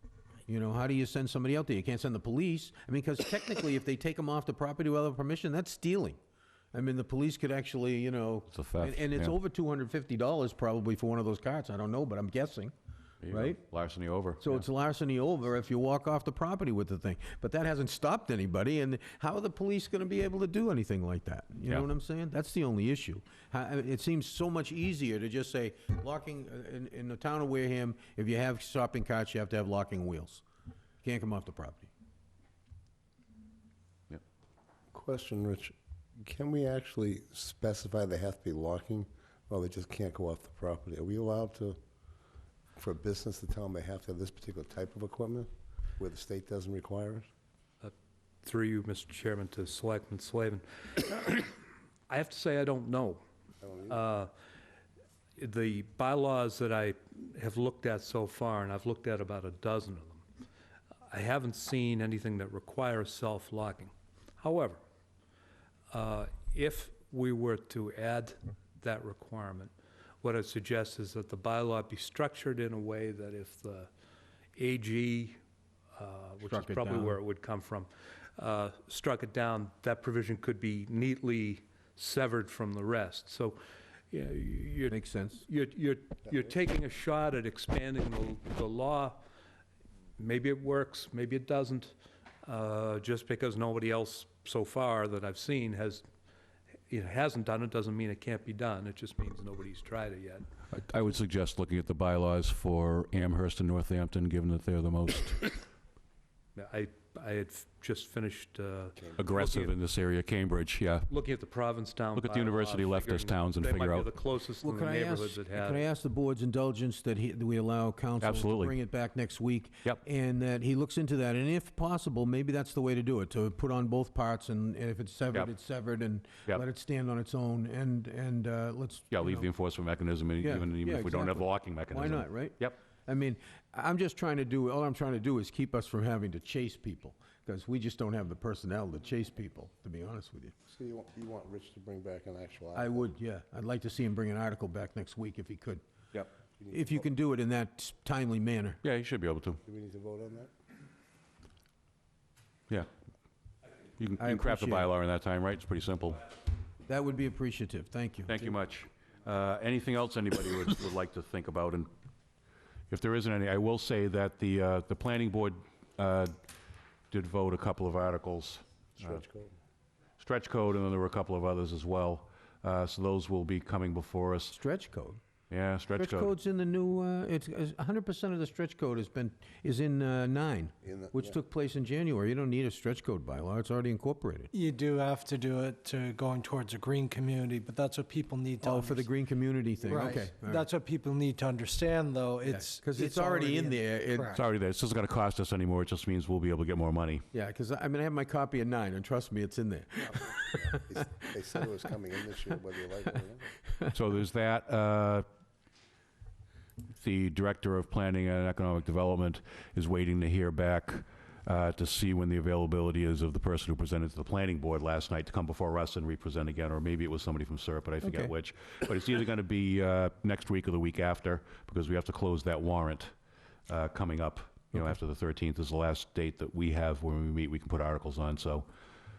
You know, how do you send somebody out there? You can't send the police. I mean, because technically, if they take them off the property without permission, that's stealing. I mean, the police could actually, you know. It's a theft, And, and it's yeah. over two hundred fifty dollars probably for one of those carts. I don't know, but I'm guessing, There you go. right? Larceny over. So yeah. it's larceny over if you walk off the property with the thing. But that hasn't stopped anybody, and how are the police going to be able to do anything like that? You know Yeah. what I'm saying? That's the only issue. How- I mean, It seems so much easier to just say, locking, uh, in, in the town of Wareham, if you have shopping carts, you have to have locking wheels. Can't come off the property. Yep. Question, Rich. Can we actually specify they have to be locking, or they just can't go off the property? Are we allowed to, for a business to tell them they have to have this particular type of equipment, where the state doesn't require it? Through you, Mr. Chairman, to Selectman Slavin. I have to say, I don't know. Uh, The bylaws that I have looked at so far, and I've looked at about a dozen of them, I haven't seen anything that requires self-locking. However, uh, if we were to add that requirement, what I suggest is that the bylaw be structured in a way that if the AG, uh, which is Struck it probably down. where it would come from, uh, struck it down, that provision could be neatly severed from the rest. So you know, you're Makes sense? you're, you're, you're taking a shot at expanding the, the law. Maybe it works, maybe it doesn't, uh, just because nobody else so far that I've seen has, it hasn't done it, doesn't mean it can't be done. It just means nobody's tried it yet. I- I would suggest looking at the bylaws for Amherst and Northampton, given that they're the most I, I had f- just finished, uh, aggressive Looking at- in this area, Cambridge, yeah. looking at the Provincetown. Look at the university bylaw, leftist figuring- towns and They figure might be out- the closest Well, in the can I neighborhoods ask, that can I have. ask the board's indulgence that he, that we allow council to Absolutely. bring it back next week? Yep. And that he looks into that, and if possible, maybe that's the way to do it, to put on both parts, and and if it's severed, Yep. it's severed, and Yep. let it stand on its own, and, and uh, let's. Yeah, you leave know, the enforcement mechanism, in, Yeah, even even yeah, if we don't have the exactly. locking mechanism. Why not, right? Yep. I mean, I- I'm just trying to do, all I'm trying to do is keep us from having to chase people, because we just don't have the personnel to chase people, to be honest with you. So you want, you want Rich to bring back an actual I item? would, yeah. I'd like to see him bring an article back next week if he could, Yep. if you can do it in that timely manner. Yeah, you should be able to, Do we need to vote on that? yeah. You can- you I can craft a appreciate it. bylaw in that time, right? It's pretty simple. That would be appreciative, thank you. Thank you much. Uh, Anything else anybody would, would like to think about? And if there isn't any, I will say that the, uh, the planning board uh, did vote a couple of articles, Uh, Stretch code? stretch code, and then there were a couple of others as well. Uh, So those will be coming before us. Stretch code. Yeah, stretch Stretch code. code's in the new, uh, it's, is- 100% of the stretch code has been, is in uh, nine, In the- which yeah. took place in January. You don't need a stretch code bylaw, it's already incorporated. You do have to do it to going towards a green community, but that's what people need to. Oh, for the understand. green community thing, okay. Right. That's what people need to understand, though. It's. Because it's already in there. It- Correct. It's already there. This isn't going to cost us anymore. It just means we'll be able to get more money. Yeah, because I I mean, I have my copy of nine, and trust me, it's in there. They s- They said it was coming in this year, whether you like it or not. So there's that. uh, The Director of Planning and Economic Development is waiting to hear back uh, to see when the availability is of the person who presented to the Planning Board last night to come before us and re-present again, or maybe it was somebody from SERP, but I forget Okay. which. But it's either going to be uh, next week or the week after, because we have to close that warrant uh, coming up, you know, after the 13th is the last date that we have when we meet, we can put articles on, so